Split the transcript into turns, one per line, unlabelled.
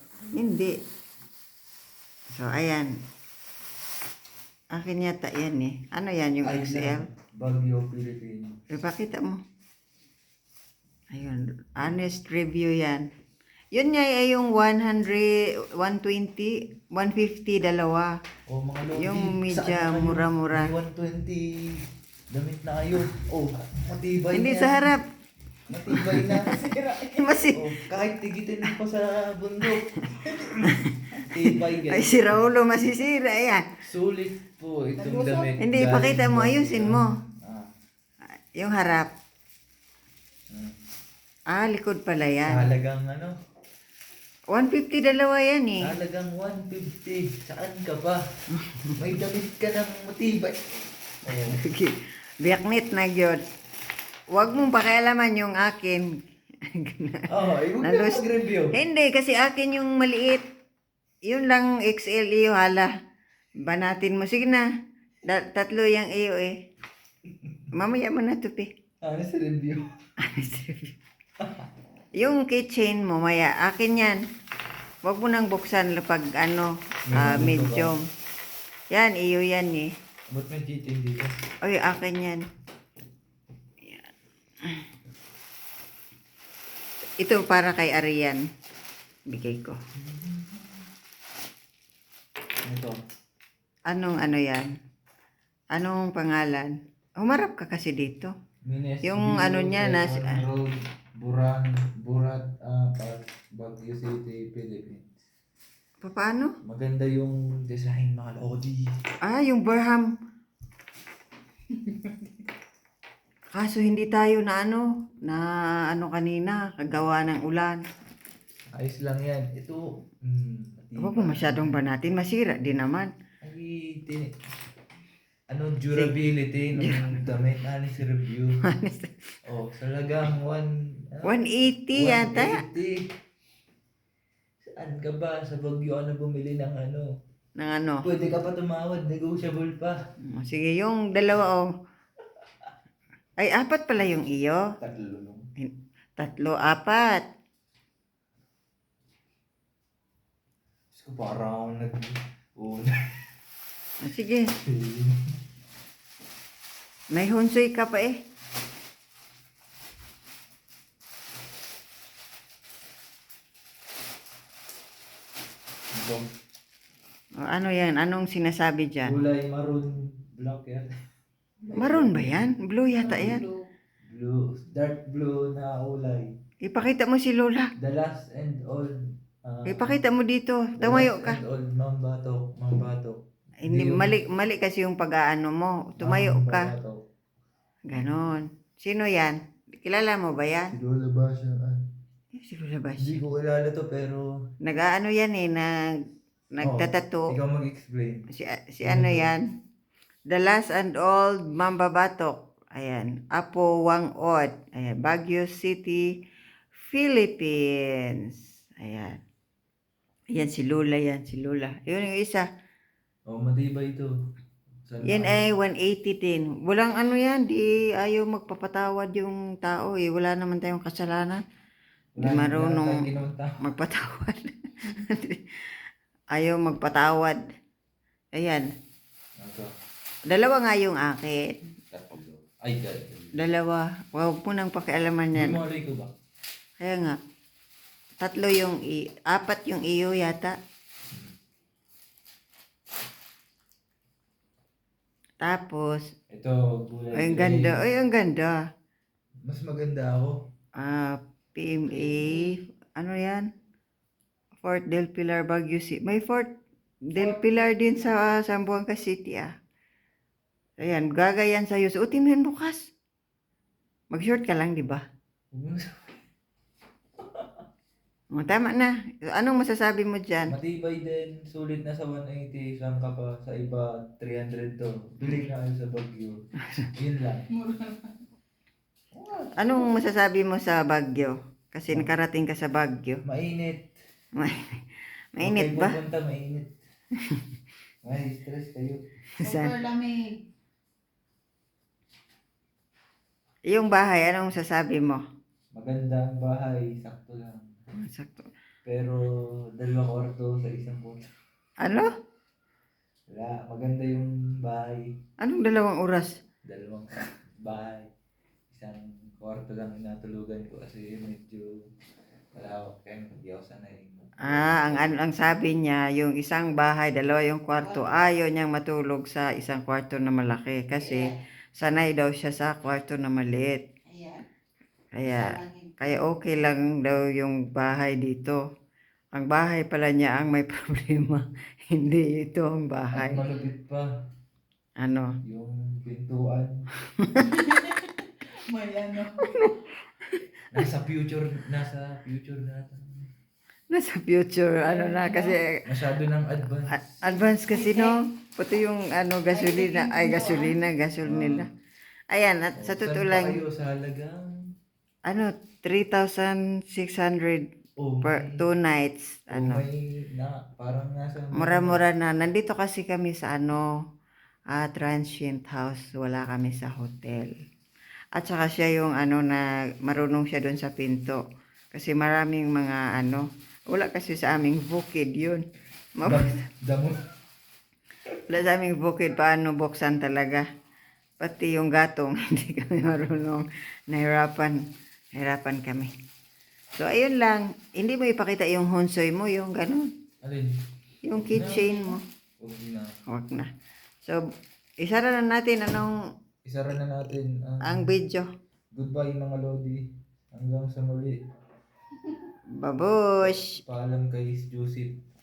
Hindi. So, ayan. Akin yata yan eh. Ano yan, yung XL?
Baguio, Philippines.
Eh, pakita mo. Ayun. Honest review yan. Yun nga ay yung 100, 120, 150, dalawa.
Oh, mga lodi.
Yung medya mura-mura.
May 120 damit na kayo. Oh, matibay
Hindi
na
sa
yan.
harap.
Matibay na.
Masi
oh, kahit tigitin pa sa bundok. Tibay
ay,
guys.
si Raulo masisira. Ayan.
Sulit po itong damit.
Hindi,
Galing
ipakita mo. Ayusin mo.
Ah,
Yung harap.
ah.
Ah, likod pala yan.
halagang ano?
150 dalawa yan eh.
Halagang 150. Saan ka ba? May damit ka ng matibay.
Sige. Biyaknit na gyud. Huwag mong pakialaman yung akin.
Oh, eh, huwag na
Nalos-
mag-review.
Hindi, kasi akin yung maliit. Yun lang XL iyo, hala. Banatin mo. Sige na. Da- tatlo yung iyo eh. Mamaya mo na tupi.
Ano sa review?
yung keychain mo, maya. Akin yan. Huwag mo nang buksan pag ano, ah,
May
medium. Yan, iyo yan eh.
Ba't may cheating dito?
Oy, akin yan. Ito para kay Arian. Bigay ko.
Ito.
Anong ano yan? Anong pangalan? Humarap ka kasi dito.
Mines,
Yung
Bio,
ano niya,
Quezon Road, Buran, Burat, Park, Baguio City, Philippines.
Pa- Paano?
Maganda yung design mga lodi.
Ah, yung Burham. Kaso hindi tayo na ano, na ano kanina, kagawa ng ulan.
Ayos lang yan. Ito, mm,
Huwag mo masyadong banatin, masira din naman.
Ay, tin... Ano, durability ng damit. Ano si review? oh, talagang one... ah,
180 yata.
180. Saan ka ba? Sa Baguio ka na bumili ng ano?
Ng ano.
Pwede ka pa tumawad, negotiable pa.
Oh, Sige, yung dalawa oh. Ay, apat pala yung iyo.
Tatlo.
Tatlo, apat.
So, parang nag... Oh,
Ah, Sige, may hunsoy ka pa eh.
ito.
O, ano yan? Anong sinasabi dyan?
Kulay maroon black yan.
Maroon ba yan? Blue yata yan.
Blue. Dark blue na kulay.
Ipakita mo si Lola.
The last and all. ah,
Ipakita mo dito.
the
Tumayo
last
ka.
and all, mambatok. Mambatok.
Hindi, mali, mali kasi yung pag-aano mo. Tumayo ka.
Mambatok.
Ganon. Sino yan? Kilala mo ba yan?
Si Lola ba siya? Ah,
Eh, Si Lola ba
Hindi
siya?
ko kilala to pero...
Nag-ano yan eh, nag, nagtatato.
Ikaw mag-explain.
Si, si ano yan? The last and old Mamba Batok. Ayan. Apo Wang Od. Ayan. Baguio City, Philippines. Ayan. Ayan si Lola yan. Si Lola. Yun yung isa.
Oh, matibay ito. Sana-
Yan ay 180 din. Walang ano yan. Di ayaw magpapatawad yung tao eh. Wala naman tayong kasalanan. Di marunong magpatawad. ayaw magpatawad. Ayan.
Ito.
Dalawa nga yung akin.
Tatlo. Ay, God.
Dalawa. Huwag mo nang pakialaman
Hindi
yan.
mo ko ba?
Kaya nga. Tatlo yung i... Apat yung iyo yata. Tapos,
Ito, kulay
ay, ang ganda. Ay, ang ganda.
Mas maganda ako.
Ah, PMA. Ano yan? Fort Del Pilar, Baguio City. May Fort Del Pilar din sa Zamboanga City ah. Ayan, gagayan sa'yo. Suotin mo yan bukas. Mag-short ka lang, di ba? O, tama na. Anong masasabi mo dyan?
Matibay din, sulit na sa 180, saan ka pa, sa iba 300 to. Bili na kayo sa Baguio. Yun lang.
Anong masasabi mo sa Baguio? Kasi nakarating ka sa Baguio.
Mainit.
Mainit
Okay,
ba?
pupunta, mainit. Ay, stress kayo.
Saan?
Super lamig.
Yung bahay, anong masasabi mo?
Maganda ang bahay, sakto lang.
Sakto.
Pero dalawa kwarto sa isang kwarto.
Ano?
Wala, maganda yung bahay.
Anong dalawang oras?
Dalawang bahay. Isang kwarto lang inatulugan ko kasi medyo malawak kaya hindi ako sanay.
Ah, ang ano ang sabi niya, yung isang bahay, dalawa yung kwarto, ayaw niyang matulog sa isang kwarto na malaki kasi sanay daw siya sa kwarto na maliit.
Ayan.
Kaya kaya okay lang daw yung bahay dito. Ang bahay pala niya ang may problema, hindi ito ang
At
bahay.
malupit pa
Ano?
yung pintuan.
May ano.
Nasa future, nasa future natin.
Nasa future, ano na, kasi
Masyado ng advance.
a- advance kasi no, pati yung ano, gasolina, ay gasolina, gasolina. Ayan, at sa totoo lang,
kayo sa halagang
ano, 3,600
oh,
per
may-
two nights.
oh,
Ano,
may na, parang nasa
mura-mura na. Nandito kasi kami sa ano, ah, transient house. Wala kami sa hotel. At saka siya yung ano na marunong siya doon sa pinto. Kasi maraming mga ano, wala kasi sa aming bukid yun.
Damo.
wala sa aming bukid, paano buksan talaga. Pati yung gatong, hindi kami marunong. Nahirapan, nahirapan kami. So, ayun lang. Hindi mo ipakita yung honsoy mo, yung ganun.
Alin?
Yung keychain mo.
Huwag na.
Huwag na. So, isara na natin anong
Isara na natin ang
ang video.
goodbye mga Lodi. Hanggang sa muli.
Babush!
Paalam kay Joseph.